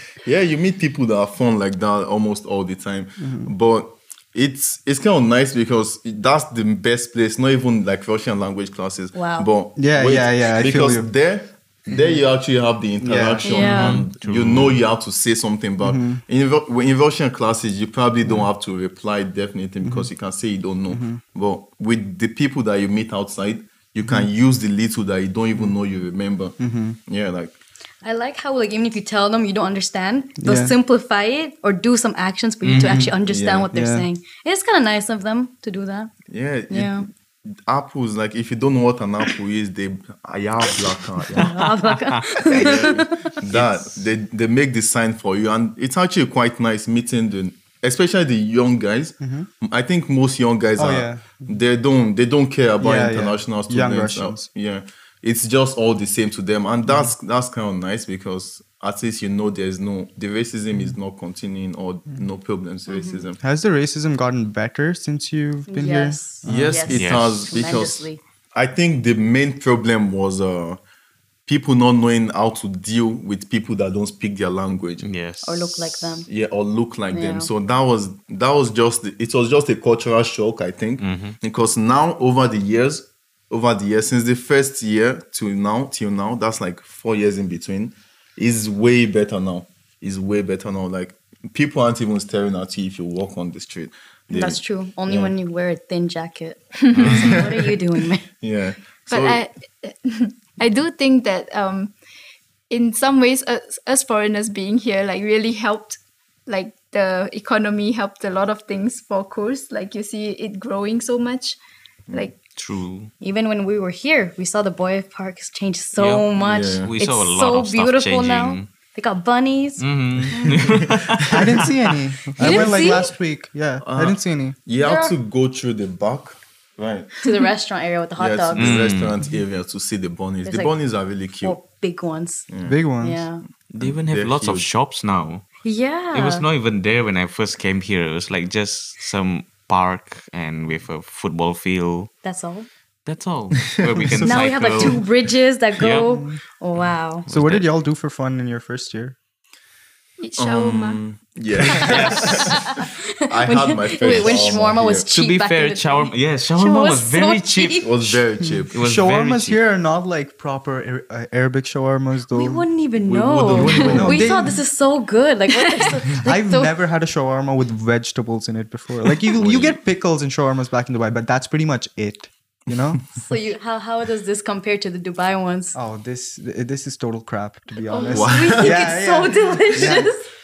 yeah, you meet people that are fun like that almost all the time. Mm-hmm. But it's it's kind of nice because that's the best place. Not even like Russian language classes. Wow. But Yeah, yeah, yeah, I feel because you. there. There you actually have the interaction, Yeah. and Mm-hmm. you know you have to say something. But in Ru- when in Russian classes, you probably don't Mm-hmm. have to reply definitely because you can say you don't know. But with the people that you meet outside, you can Mm-hmm. use the little that you don't even know you remember. Yeah, like I like how like even if you tell them you don't understand, they'll Yeah. simplify it or do some actions for you to actually understand Mm-hmm. Yeah. what they're Yeah. saying. It's kind of nice of them to do that. Yeah, it- Yeah. apples, like if you don't know what an apple is, they yeah, black that they they make the sign for you, and it's actually quite nice meeting the especially the young guys. I think most young guys Mm-hmm. Oh, are yeah. they don't they don't care about Yeah, yeah. international Young students. Uh, Russians. Mm-hmm. yeah, it's just all the same to them, and that's that's kind of nice because at least you know there's no the racism Mm-hmm. is not continuing or no problems racism. Has the racism gotten better since you've been yes. Uh-huh. Yes, it Yes. has because Tremendously. I think the main problem was uh, people not knowing how to deal with people that don't speak their language. Yes. Or Oh, look like them. Yeah, or look like Yeah. them. So that was that was just it was just a cultural shock, I think, because now over the years, over the years since the first year till now, till now, that's like four years in between, is way better now. Is way better now. Like people aren't even staring at you if you walk on the street. They- That's true. Only Yeah. when you wear a thin jacket. what are you doing, man? Yeah. But uh, I, I do think that um, in some ways, us, us foreigners being here like really helped, like the economy helped a lot of things for course. Like you see it growing so much, like True. Even when we were here, we saw the Boy Park has changed so Yeah. much. Yeah. We it's saw a lot so of stuff beautiful now. changing. They got bunnies. here? I didn't see any. I didn't went like see? last week. Yeah, I Uh, didn't see any. You have to Yeah. go through the back, right? to the restaurant area with the hot yeah, dogs. to Mm. the restaurant area to see the bunnies. There's the like- bunnies are really cute. Or big ones. Big ones. Yeah. They even have They're lots of huge. shops now. Yeah. It was not even there when I first came here. It was like just some park and with a football field. That's all. That's all. Where we can Now we have like cycle. two bridges that go. Oh, wow. So what did y'all do for fun in your first year? eat shawarma. Yeah. I had my first Wait, when shawarma shawarma was here. cheap. To be back fair, in the shawarma, day. yeah, shawarma Shawarma was, was so very cheap. cheap. Mm. It was very cheap. It was very Shawarmas cheap. here are not like proper Ar- uh, Arabic shawarmas though. We wouldn't even We know. wouldn't- We, we wouldn't know. They- thought this is so good. Like, what is the- like, I've the- never had a shawarma with vegetables in it before. Like you, you get pickles and shawarmas back in Dubai, but that's pretty much it. You know? So you, how how does this compare to the Dubai ones? Oh, this this is total crap, to Oh. be honest. We think Yeah, it's yeah. so delicious.